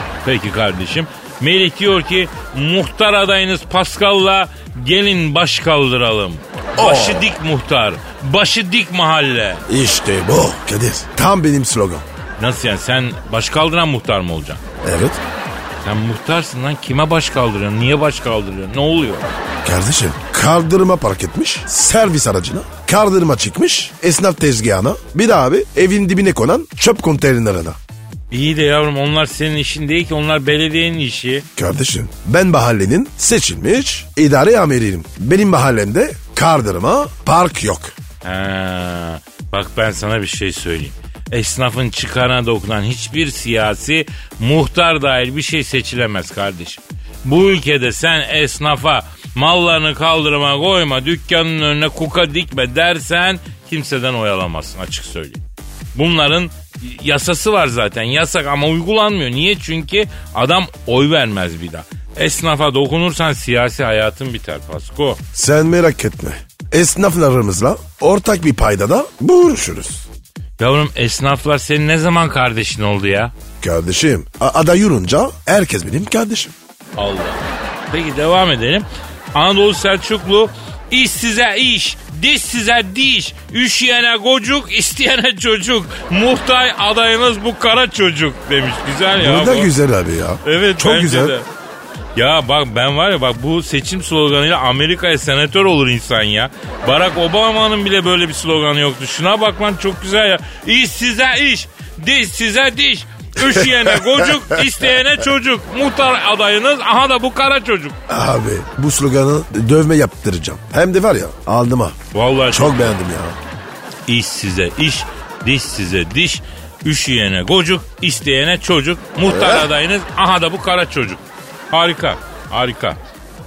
Peki kardeşim. Melih diyor ki muhtar adayınız Pascal'la gelin baş kaldıralım. Başı dik muhtar, başı dik mahalle. İşte bu Kadir. Tam benim slogan. Nasıl yani sen baş kaldıran muhtar mı olacaksın? Evet. Sen muhtarsın lan kime baş kaldırıyorsun, niye baş kaldırıyorsun, ne oluyor? Kardeşim kaldırıma park etmiş. Servis aracına. Kaldırıma çıkmış. Esnaf tezgahına. Bir de abi evin dibine konan çöp konteynerına. İyi de yavrum onlar senin işin değil ki onlar belediyenin işi. Kardeşim ben mahallenin seçilmiş idare amiriyim. Benim mahallemde kaldırıma park yok. Ha, bak ben sana bir şey söyleyeyim. Esnafın çıkarına dokunan hiçbir siyasi muhtar dahil bir şey seçilemez kardeşim. Bu ülkede sen esnafa mallarını kaldırıma koyma dükkanın önüne kuka dikme dersen kimseden oyalamazsın açık söyleyeyim. Bunların yasası var zaten yasak ama uygulanmıyor. Niye? Çünkü adam oy vermez bir daha. Esnafa dokunursan siyasi hayatın biter Pasko. Sen merak etme. Esnaflarımızla ortak bir paydada buluşuruz. Yavrum esnaflar senin ne zaman kardeşin oldu ya? Kardeşim a- ada yurunca herkes benim kardeşim. Allah. Peki devam edelim. Anadolu Selçuklu iş size iş, diş size diş, üşüyene gocuk, isteyene çocuk. Muhtay adayınız bu kara çocuk demiş. Güzel ya. Bu da bu. güzel abi ya. Evet Çok bence güzel. de. Ya bak ben var ya bak bu seçim sloganıyla Amerika'ya senatör olur insan ya. Barack Obama'nın bile böyle bir sloganı yoktu. Şuna bak lan çok güzel ya. İş size iş, diş size diş. Üşüyene gocuk, isteyene çocuk. Muhtar adayınız aha da bu kara çocuk. Abi bu sloganı dövme yaptıracağım. Hem de var ya aldım ha. Vallahi çok Çok beğendim ya. iş size iş, diş size diş. Üşüyene gocuk, isteyene çocuk. Muhtar adayınız aha da bu kara çocuk. Harika, harika.